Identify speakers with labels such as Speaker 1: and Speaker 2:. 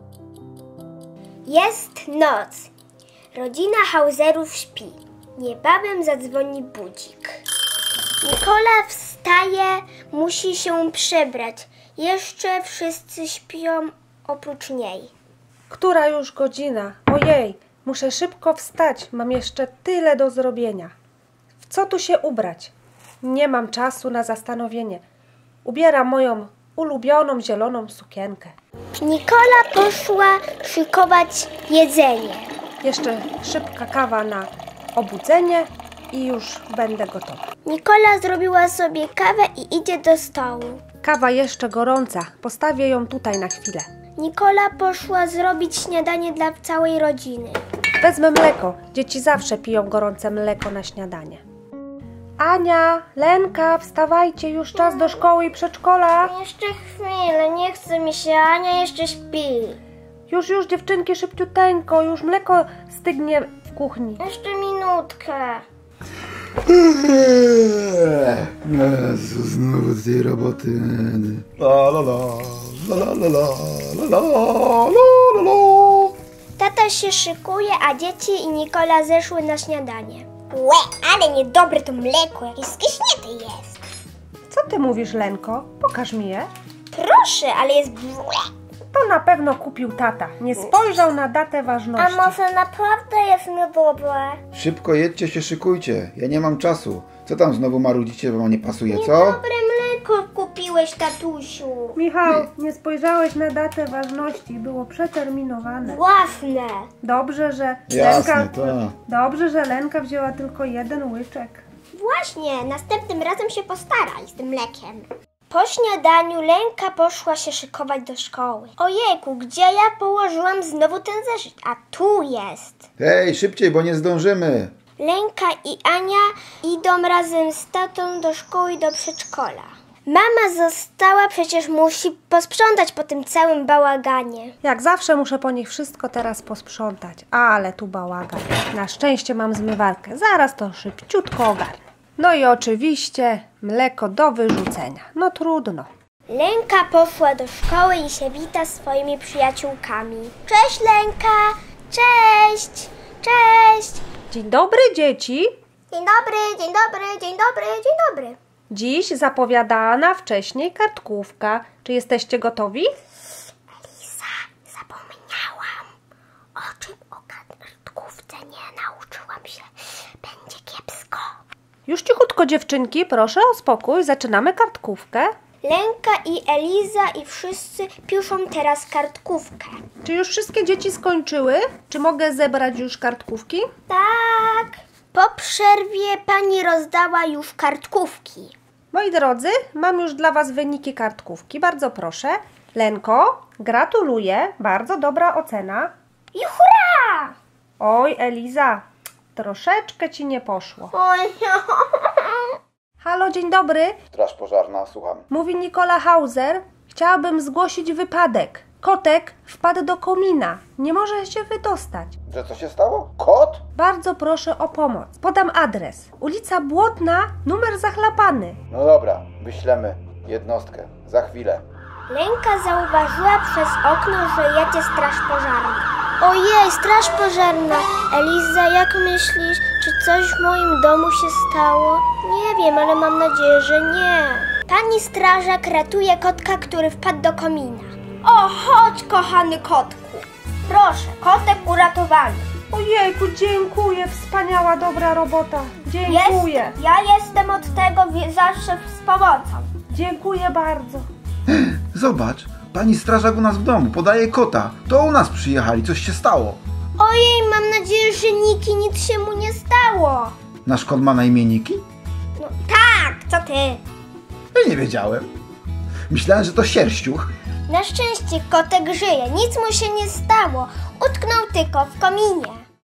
Speaker 1: Jest noc. Rodzina Hauserów śpi. Niebawem zadzwoni budzik. Nikola wstaje, musi się przebrać. Jeszcze wszyscy śpią oprócz niej.
Speaker 2: Która już godzina? Ojej, muszę szybko wstać, mam jeszcze tyle do zrobienia. W co tu się ubrać? Nie mam czasu na zastanowienie. Ubieram moją ulubioną zieloną sukienkę.
Speaker 1: Nikola poszła szykować jedzenie.
Speaker 2: Jeszcze szybka kawa na obudzenie i już będę gotowa.
Speaker 1: Nikola zrobiła sobie kawę i idzie do stołu.
Speaker 2: Kawa jeszcze gorąca, postawię ją tutaj na chwilę.
Speaker 1: Nikola poszła zrobić śniadanie dla całej rodziny.
Speaker 2: Wezmę mleko. Dzieci zawsze piją gorące mleko na śniadanie. Ania, Lenka, wstawajcie, już czas do szkoły i przedszkola.
Speaker 1: Jeszcze chwilę, nie chce mi się, Ania jeszcze śpi.
Speaker 2: Już, już, dziewczynki, szybciuteńko, już mleko stygnie w kuchni.
Speaker 1: Jeszcze minutkę.
Speaker 3: Jezu, znowu tej roboty. La la la la, la la la la la.
Speaker 1: Tata się szykuje, a dzieci i Nikola zeszły na śniadanie. Łe, ale niedobre to mleko, jakieś skiśnięte jest.
Speaker 2: Co ty mówisz, Lenko? Pokaż mi je.
Speaker 1: Proszę, ale jest błe.
Speaker 2: To na pewno kupił tata. Nie spojrzał na datę
Speaker 1: A
Speaker 2: ważności.
Speaker 1: może naprawdę jest niedobre?
Speaker 3: Szybko jedźcie się, szykujcie. Ja nie mam czasu. Co tam znowu marudzicie, bo wam nie pasuje, co?
Speaker 1: Kupiłeś, tatusiu.
Speaker 2: Michał, nie spojrzałeś na datę ważności. Było przeterminowane.
Speaker 1: Własne.
Speaker 2: Dobrze, że
Speaker 3: Jasne,
Speaker 2: Lenka...
Speaker 3: tak.
Speaker 2: Dobrze, że Lenka wzięła tylko jeden łyczek.
Speaker 1: Właśnie, następnym razem się postaraj z tym mlekiem. Po śniadaniu Lenka poszła się szykować do szkoły. Ojejku, gdzie ja położyłam znowu ten zeszyt? A tu jest.
Speaker 3: Hej, szybciej, bo nie zdążymy.
Speaker 1: Lenka i Ania idą razem z tatą do szkoły i do przedszkola. Mama została, przecież musi posprzątać po tym całym bałaganie.
Speaker 2: Jak zawsze muszę po nich wszystko teraz posprzątać. Ale tu bałagan. Na szczęście mam zmywarkę. Zaraz to szybciutko ogarnę. No i oczywiście mleko do wyrzucenia. No trudno.
Speaker 1: Lenka poszła do szkoły i się wita swoimi przyjaciółkami. Cześć Lenka! Cześć! Cześć!
Speaker 2: Dzień dobry dzieci.
Speaker 1: Dzień dobry, dzień dobry, dzień dobry, dzień dobry.
Speaker 2: Dziś zapowiadana wcześniej kartkówka. Czy jesteście gotowi?
Speaker 1: Lisa, zapomniałam. O czym o kartkówce nie nauczyłam się. Będzie kiepsko.
Speaker 2: Już cichutko dziewczynki, proszę o spokój. Zaczynamy kartkówkę.
Speaker 1: Lenka i Eliza i wszyscy piszą teraz kartkówkę.
Speaker 2: Czy już wszystkie dzieci skończyły? Czy mogę zebrać już kartkówki?
Speaker 1: Tak. Po przerwie pani rozdała już kartkówki.
Speaker 2: Moi drodzy, mam już dla Was wyniki kartkówki. Bardzo proszę. Lenko, gratuluję. Bardzo dobra ocena.
Speaker 1: I hurra!
Speaker 2: Oj, Eliza, troszeczkę Ci nie poszło.
Speaker 1: Oj,
Speaker 2: Halo, dzień dobry.
Speaker 3: Straż pożarna, słucham.
Speaker 2: Mówi Nikola Hauser. Chciałabym zgłosić wypadek. Kotek wpadł do komina. Nie może się wydostać.
Speaker 3: Że co się stało? Kot?
Speaker 2: Bardzo proszę o pomoc. Podam adres. Ulica Błotna, numer zachlapany.
Speaker 3: No dobra, wyślemy jednostkę. Za chwilę.
Speaker 1: Lenka zauważyła przez okno, że jedzie straż pożarna. Ojej, straż pożarna! Eliza, jak myślisz, czy coś w moim domu się stało? Nie wiem, ale mam nadzieję, że nie. Pani strażak ratuje kotka, który wpadł do komina. O, chodź, kochany kotku. Proszę, kotek uratowany.
Speaker 2: Ojejku, dziękuję. Wspaniała, dobra robota. Dziękuję.
Speaker 1: Jest, ja jestem od tego wie- zawsze z pomocą.
Speaker 2: Dziękuję bardzo.
Speaker 3: Zobacz, pani strażak u nas w domu, podaje kota. To u nas przyjechali, coś się stało.
Speaker 1: Ojej, mam nadzieję, że Niki nic się mu nie stało.
Speaker 3: Nasz kot ma na imię Niki?
Speaker 1: No tak, co ty?
Speaker 3: Ja nie wiedziałem. Myślałem, że to sierściuch.
Speaker 1: Na szczęście kotek żyje, nic mu się nie stało. Utknął tylko w kominie.